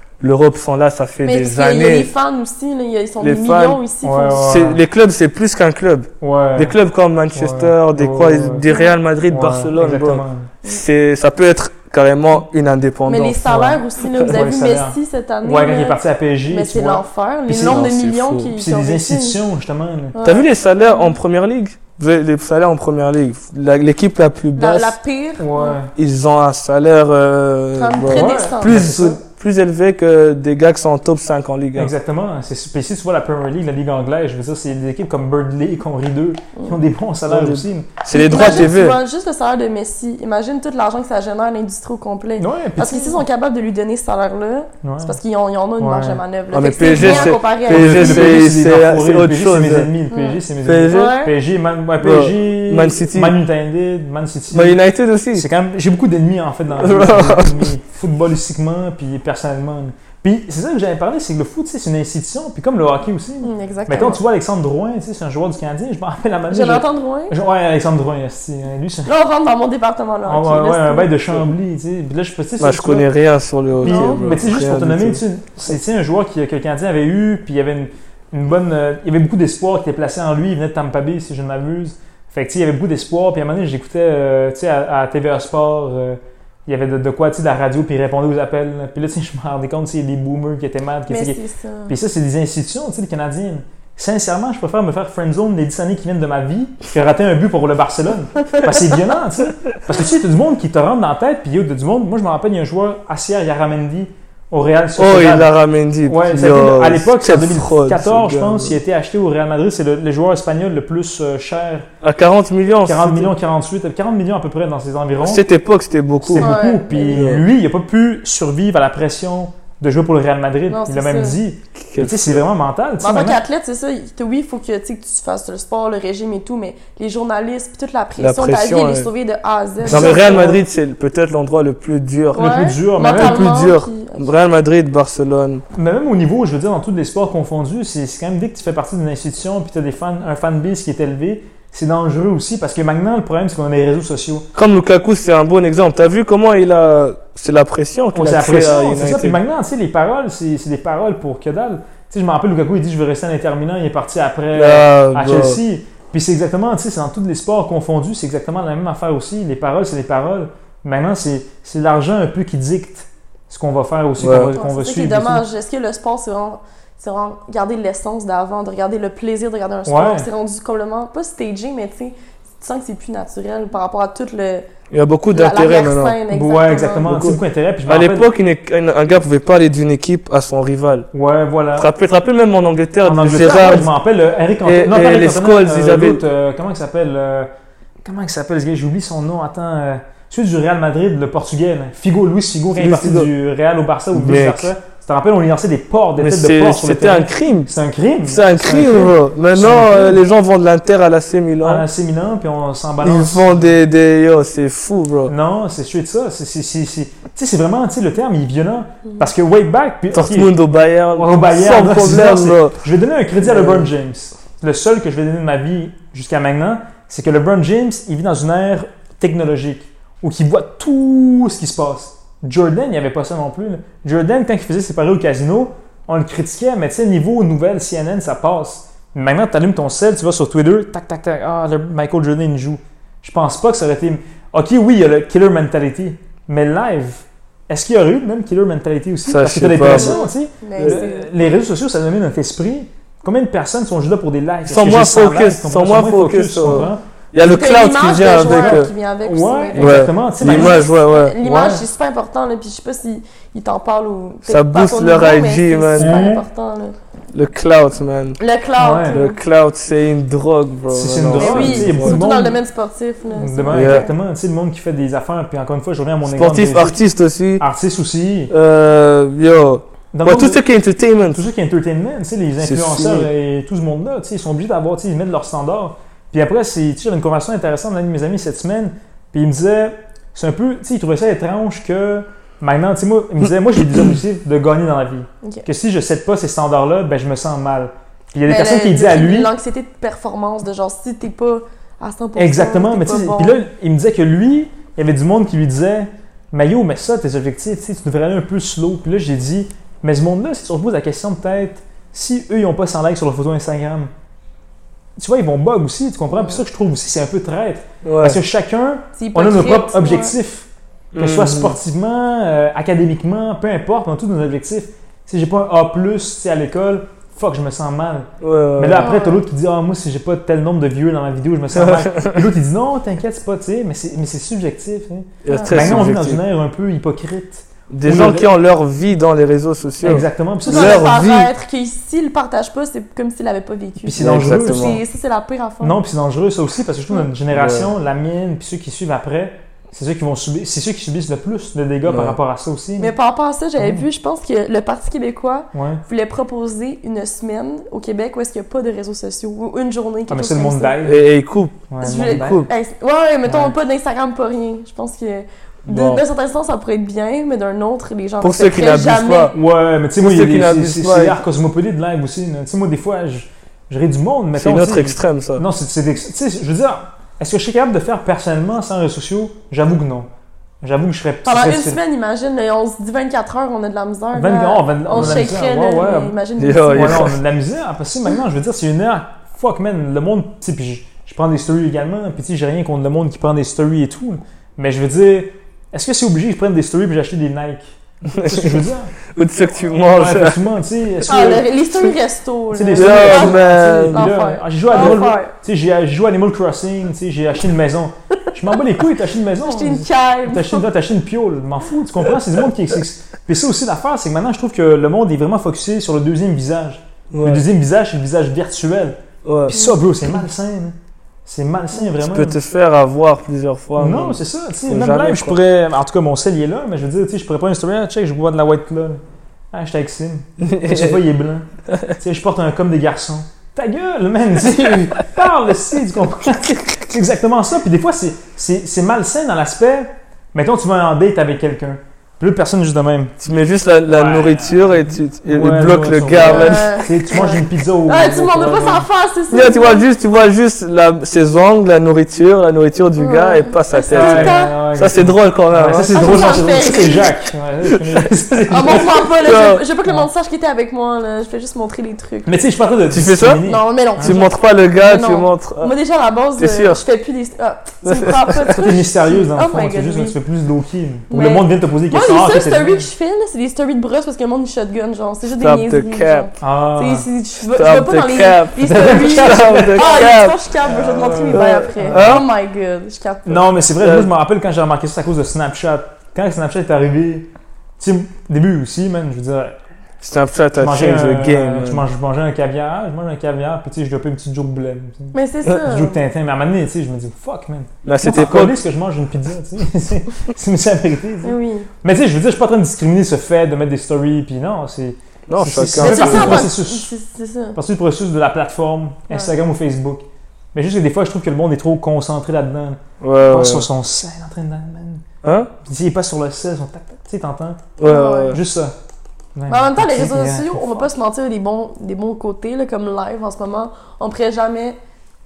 l'Europe sont là, ça fait Mais des il y a les années. fans aussi, là, il y a- ils sont Les des fans. millions ici. Ouais, faut- ouais. C'est- Les clubs, c'est plus qu'un club. Ouais. Des clubs comme Manchester, Ouais. des Ouais, quoi, ouais. des Real Madrid, Ouais, Barcelone, bro. exactement. C'est, ça peut être carrément une Mais les indépendance. salaires aussi, là, vous Ouais, avez les vu salaires. Messi cette année. Ouais, quand il est là. parti à PSG, Mais tu c'est vois. l'enfer, Puis les c'est- nombres de non, c'est millions fou. qui. Puis qui c'est ont des vécu. institutions, justement. là. Ouais. T'as vu les salaires en première ligue? Vous avez Les salaires en première ligue. La- l'équipe la plus La, basse, la pire. Ouais. ils ont un salaire, euh, Comme bon, très ouais. décente. Ben, plus, c'est ça. plus élevé que des gars qui sont en top 5 en ligue. Exactement. C'est- Puis si tu vois la Premier League, la Ligue anglaise, je veux dire, c'est des équipes comme Burnley, Conry 2, Mm. qui ont des bons salaires Ouais. aussi. C'est les droits Imagine, tu TV. vois, juste le salaire de Messi. Imagine tout l'argent que ça génère l'industrie au complet. Ouais, puis Parce qu'ici, ils sont capables de lui donner ce salaire-là. ouais. C'est parce qu'ils ont- ils en ont une Ouais. marge de manœuvre. là. Ah, mais Fait que PSG, rien c'est- comparé à- PSG, Le c'est- PSG, c'est- des c'est enfoirés. autre Le PSG, c'est chose. mes ennemis. Le Ouais. PSG, c'est mes ennemis. PSG, Ouais. PSG, Man, ouais, Ouais. PSG, Man City. Man United, Man City. Mais United aussi. C'est quand même. J'ai beaucoup d'ennemis en fait dans le footballistiquement footballistiquement puis personnellement. Puis c'est ça que j'avais parlé, c'est que le foot, tu sais, c'est une institution. Puis comme le hockey aussi. Hum, Mais quand Exactement. tu vois Alexandre Drouin, tu sais, c'est un joueur du Canadien, je me rappelle à ma Jonathan Drouin. Je- Ouais, Alexandre Drouin, esti, hein, lui, c'est Là, on rentre dans mon département. Là, Ah, ok, ouais, là, ouais, un c'est- bail de Chambly, tu sais. Puis là, je peux, tu sais, Moi, c'est- Bah, je connais rien sur le hockey. Puis, Non, bro. mais tu sais, juste Rien pour te du nommer, tout. tu sais, c'est tu sais, un joueur qui, que le Canadien avait eu, puis il y avait une, une bonne. euh, il y avait beaucoup d'espoir qui était placé en lui, il venait de Tampa Bay, si je ne m'abuse. Fait que, tu sais, il y avait beaucoup d'espoir, puis à un moment donné, j'écoutais, euh, tu sais, à, à TVA Sport, euh, il y avait de, de quoi, tu sais, de la radio, puis il répondait aux appels. là. Puis là, tu sais, je me rendais compte, tu sais, il y a des boomers qui étaient mad, qui Mais étaient- c'est ça. puis ça, c'est des institutions, tu sais, les Canadiennes. Sincèrement, je préfère me faire friendzone les 10 années qui viennent de ma vie que rater un but pour le Barcelone. Parce que c'est violent, tu sais. Parce que tu sais, t'as du monde qui te rentre dans la tête, puis il y a du monde. Moi, je me rappelle, il y a un joueur, Asier Yaramendi, au Real Oh, il Sociedad. a ramené. Ouais, ça a été- à l'époque, c'est en 2014, je pense, il a été acheté au Real Madrid. C'est le, le joueur espagnol le plus euh, cher. À 40 millions. 40 c'était- millions, 48, 40 millions à peu près dans ces environs. À cette époque, c'était C'était beaucoup. Ouais. beaucoup. Puis Ouais. lui, il n'a pas pu survivre à la pression de jouer pour le Real Madrid. Non, il l'a c'est même ça. dit. Quel- Tu sais, c'est vraiment mental. tu Mais sais, en tant maintenant. qu'athlète, c'est ça. il- Oui, il faut que, tu sais, que tu fasses le sport, le régime et tout, mais les journalistes, puis toute la pression, ta vie, pression, elle est ouais. sauvée de A à Z. Non, mais Real Madrid, c'est peut-être l'endroit le plus dur. Ouais. plus dur, mais même le plus mentalement, dur. puis- Real Madrid, Barcelone. Mais même au niveau, je veux dire, dans tous les sports confondus, c'est c'est quand même dès que tu fais partie d'une institution puis tu as des fans, un fanbase qui est élevé, c'est dangereux aussi parce que maintenant, le problème, c'est qu'on a les réseaux sociaux. Comme Lukaku, c'est un bon exemple. T'as vu comment il a. C'est la pression qu'il On a s'est créée à apprécié, c'est ça. United. Puis maintenant, tu sais, les paroles, c'est c'est des paroles pour que dalle. Tu sais, je me rappelle, Lukaku, il dit, je veux rester un interminant, il est parti après euh, Là, à bro. Chelsea. Puis c'est exactement, tu sais, c'est dans tous les sports confondus, c'est exactement la même affaire aussi. Les paroles, c'est les paroles. Maintenant, c'est c'est l'argent un peu qui dicte ce qu'on va faire aussi, Ouais. qu'on va, Ouais, qu'on va euh, c'est ça qui est suivre. et tout. dommage. Est-ce que le sport, c'est vraiment, c'est vraiment garder l'essence d'avant, de regarder le plaisir de regarder un sport? Ouais. C'est rendu complètement, pas stagé, mais tu sais, tu sens que c'est plus naturel par rapport à tout le. Il y a beaucoup la- d'intérêt l'arrière-scène, maintenant. Ouais, exactement. Beaucoup. C'est beaucoup d'intérêt. Puis je me À rappelle- l'époque, une é- un un gars pouvait parler d'une équipe à son rival. Ouais, voilà. Tu te rappelles- tu te rappelles même en Angleterre, En de Angleterre, Gerrard, ouais, je me rappelle, euh, Eric Cantona- et- non, et pas Eric les Cantona, Scholes, ils euh, avaient- l'autre, euh, comment il s'appelle euh, Comment il s'appelle ce gars J'oublie son nom. Attends. euh, celui du Real Madrid, le portugais. là. Figo, Luis Figo, qui est Luis parti Figo. du Real au Barça ou vice Mec. versa. Tu te rappelles, on lui lançait des porcs, des mais têtes de c'est- porcs sur le c'était terrain. un crime. C'est un crime. C'est un crime, bro. Maintenant, crime. euh, les gens vendent l'Inter à l'AC On Milan. a assez Milan, puis on s'en Ils balance. vendent des, des... Yo, c'est fou, bro. Non, c'est straight ça. C'est- c'est- c'est- c'est- Tu sais, c'est vraiment, tu sais, le terme, il est violent. Parce que way back, puis. ok, Dortmund au Bayern. Au Bayern, Sans là, problème, c'est- bro. Je vais donner un crédit à Euh. LeBron James. Le seul que je vais donner de ma vie jusqu'à maintenant, c'est que LeBron James, il vit dans une ère technologique où il voit tout ce qui se passe. Jordan, il n'y avait pas ça non plus. là. Jordan, quand il faisait ses paris au casino, on le critiquait, mais tu sais, niveau nouvelles CNN, ça passe. Maintenant, tu allumes ton cell, tu vas sur Twitter, tac, tac, tac, ah, le- Michael Jordan, il joue. Je pense pas que ça aurait été. Ok, oui, il y a le killer mentality, mais live, est-ce qu'il y aurait eu le même killer mentality aussi Ça, Parce que je sais t'as pas. l'impression, tu sais. Mais Le- Euh, les réseaux sociaux, ça domine notre esprit. Combien de personnes sont juste là pour des likes? Sont Est-ce que moins j'ai 100 likes? focus, Sont- sont sont moins focus, focus, tu comprends? Il y a le T'as cloud l'image qui vient de joueur avec. euh, qui vient avec aussi, Ouais, ouais. ouais. exactement. Tu sais, la- L'image, ouais, ouais. L'image, Ouais. c'est super important, là, puis je sais pas si ils t'en parlent ou... Ça peut-être pas à booste ton leur niveau, IG, mais c'est man. super Mhm. important, là. Le cloud, man. Le cloud, Ouais. Le cloud, c'est une drogue, bro. C'est- c'est une Vraiment, Mais drogue, oui, tu sais, une beaucoup de surtout drogue. dans monde- le domaine sportif, là. c'est- Demain, Yeah. Exactement. Tu sais, le monde qui fait des affaires, puis encore une fois, je reviens à mon Sportif, exemple. artiste aussi. artiste aussi. Euh, yo. Dans le Ouais, monde tout de- ce qui est entertainment. tout ce qui est entertainment, tu sais, les C'est influenceurs fou. et tout ce monde-là, tu sais, ils sont obligés d'avoir, tu sais, ils mettent leur standard. Puis après, c'est, tu sais, j'avais une conversation intéressante avec un de mes amis cette semaine, puis il me disait, c'est un peu, tu sais, il trouvait ça étrange que maintenant, tu sais, moi, il me disait, moi, j'ai des objectifs de gagner dans la vie. Ok. Que si je ne cède pas ces standards-là, ben, je me sens mal. Puis il y a des Mais personnes Ben, le- qui disent à lui, L'anxiété de performance, de genre, si t'es pas à 100%, Exactement, t'es mais tu pas sais, bon. puis là, il me disait que lui, il y avait du monde qui lui disait Mais yo, mais ça, tes objectifs, tu sais, tu devrais aller un peu slow. Puis là, j'ai dit Mais ce monde-là, si tu reposes la question peut-être, si eux, ils n'ont pas 100 likes sur leur photo Instagram, tu vois, ils vont bug aussi, tu comprends? Puis ça, que je trouve aussi, c'est un peu traître. Ouais. Parce que chacun, C'est on a nos hypocrite, propres ouais. Hmm. objectifs. Que ce soit Mhm. sportivement, euh, académiquement, peu importe, on a tous nos objectifs. Si j'ai pas un A, tu sais, à l'école, fuck, je me sens mal. Ouais, ouais, Mais là, Ouais. après, t'as l'autre qui dit Ah, moi, si j'ai pas tel nombre de viewers dans ma vidéo, je me sens mal. Et l'autre, il dit Non, t'inquiète, c'est pas, tu sais, mais c'est mais c'est subjectif. hein. ouais. Maintenant, Très Maintenant, on vit dans subjectif. une ère un peu hypocrite. Des où gens le- qui ont leur vie dans les réseaux sociaux. Exactement. Puis ça, Tout c'est- dans le Leur vie. paraître, que s'il le partage pas, c'est comme s'il l'avait pas vécu. puis c'est dangereux. Exactement. C'est- Ça, c'est la pire affaire. Non, puis c'est dangereux, ça aussi, parce que je trouve que Hmm. notre génération, la mienne, puis ceux qui suivent après, c'est ceux qui vont subir, c'est ceux qui subissent le plus de dégâts Ouais. par rapport à ça aussi. Mais par rapport à ça, j'avais Mhm. vu, je pense que le Parti québécois Ouais. Ah, voulait proposer une semaine au Québec où est-ce qu'il n'y a pas de réseaux sociaux, ou une journée, Ah, quelque mais chose c'est le comme monde ça. d'ailleurs. Et, et ils coupent. Ouais, Je le voulais- monde d'ail. Cool. Ex- Ouais, ouais, mettons Ouais. pas d'Instagram, pas rien. Je pense que de- Bon. d'un certain sens, ça pourrait être bien, mais d'un autre, les gens Pour ceux qui respecteraient n'abusent jamais. pas. Ouais, mais tu sais, moi, C'est il y a ceux qui des- c'est- l'abusent c'est pas, c'est ils- l'art cosmopolite de live aussi. là. Tu sais, moi, des fois, je, je ris du monde. C'est mettons, une tu autre sais, extrême, ça. Non, c'est c'est des- tu sais, je veux dire, est-ce que je suis capable de faire personnellement sans réseaux sociaux J'avoue que non. J'avoue que je serais Pendant je Ah bah, une serais- semaine, imagine, là, on se dit 24 heures, on a de la misère. 20 là. oh, 20 on a de la misère. shakerait, Ouais, là, ouais. mais imagine. Yo, d'ici- Ouais, yo. non, on a de la misère. Parce que maintenant, je veux dire, c'est une heure. Fuck, man, le monde. Tu sais, puis je, je prends des stories également. Puis tu sais, j'ai rien contre le monde qui prend des stories et tout. Mais je veux dire, est-ce que c'est obligé que je prenne des stories puis j'achète des Nike C'est ce que je veux dire. Ou de ceux que tu Ouais, manges. effectivement, tu sais, est-ce que. Ah, le- les stories resto. là. tu Ah, sais, les Yo, stories, tu sais, man. puis là, L'enfer. ah, J'ai joué à Ah, Animal- ouais. tu sais, j'ai j'ai joué à Animal Crossing, tu sais, j'ai acheté une maison. Je m'en bats les couilles, t'as acheté une maison. Acheter une cave. T'as acheté une, t'as acheté une piole, je m'en fous, tu comprends? C'est du monde qui existe. Puis ça aussi, l'affaire, c'est que maintenant, je trouve que le monde est vraiment focusé sur le deuxième visage. Ouais, Le deuxième visage, c'est le visage virtuel. ouais. Puis ça, bro, c'est malsain. hein. C'est malsain, Tu vraiment. peux te faire avoir plusieurs fois. Non, man. c'est ça. tu sais, Faut même jamais, live, je quoi. pourrais. En tout cas, mon sel, il est là, mais je veux dire, tu sais, je pourrais pas une story. Ah, check, je bois de la White Claw. Ah, je avec Sim. Je sais pas, il est blanc. tu sais, je porte un comme des garçons. Ta gueule, man. tu sais, Parle aussi, tu comprends? c'est exactement ça. Puis des fois, c'est- c'est c'est malsain dans l'aspect. Mettons, tu vas en date avec quelqu'un. Puis l'autre personne, juste de même. Tu mets juste la, la Ouais. nourriture et tu et- et Ouais, bloques le nourriture. gars, man. Euh, Tu sais, tu manges une pizza au. Ah, tu m'en veux au- pas sans face, c'est ça. Ah, Yeah, tu vois juste, tu vois juste la, ses ongles, la nourriture, la nourriture du Ouais. gars et pas sa Ouais, Ouais, tête. ouais, ça, ouais, Ça, c'est drôle quand même. Ouais, ça, hein. c'est Ah, drôle, ça, non, j'en c'est drôle. fais. Ça, c'est Jacques. Ouais, je connais- ça, c'est- Ah, montre-moi pas, là. Non. Je veux- je veux pas que le monde sache qui était avec moi, là. Je fais juste montrer les trucs. Mais tu sais, je suis pas en train de. Tu fais ça? discriminer. Non, mais non. Tu montres pas le gars, Mais tu non. montres. Moi, déjà, à la base, T'es euh, sûr? je fais plus des. Ah, tu me prends pas de Toi, t'es trucs. mystérieuse dans le Oh my fond. C'est God, juste que oui. tu fais plus low-key. Où Mais- le monde vient de te poser des Moi, questions. Ah, les ça, seules stories que je filme, c'est des stories de brosse parce que le monde il shotgun, genre. C'est juste des Stop niaiseries. the genre. cap. Ah. Tu sais, c'est- Je vais je vais Stop pas dans les the cap. les Stop stories. the Ah, les cap. histoires, je capte, je vais te montrer mes Euh, bails après. hein? Oh my god, je capte. pas. Non, mais c'est vrai, Euh, moi je me rappelle quand j'ai remarqué ça c'est à cause de Snapchat. Quand Snapchat est arrivé, tu sais, au début aussi, man, je veux dire, Snapchat je a mangeais, changed un, the game. hein. je, man. mange- je mangeais un caviar, je mange un caviar, puis tu sais, je dropais une petite joke blême. tu sais. Mais c'est Euh, ça. Je joue que Tintin, mais à un moment donné, tu sais, je me dis, fuck, man. Mais à cette C'était époque, collé ce que je mange une pizza, tu sais. C'est- c'est mais c'est la vérité, tu sais. Oui. Mais tu sais, je veux dire, je suis pas en train de discriminer ce fait de mettre des stories, puis non, c'est. non, c'est- Mais chacun. c'est- c'est ça, partie du parce- processus. c'est- C'est ça. partie du processus de la plateforme, Ouais. Instagram ou Facebook. Mais juste que des fois, je trouve que le monde est trop concentré là-dedans. Ouais, Ah ouais. Ils sont sur son sel, en train de. man. Hein? Puis s'il est pas sur le sel, ils sont tac, tac, tu sais, t'entends. Ouais, ouais. ouais. Juste ça. Mais en même temps, les réseaux sociaux, on va pas se mentir des bons, des bons côtés, là, comme live en ce moment. On pourrait jamais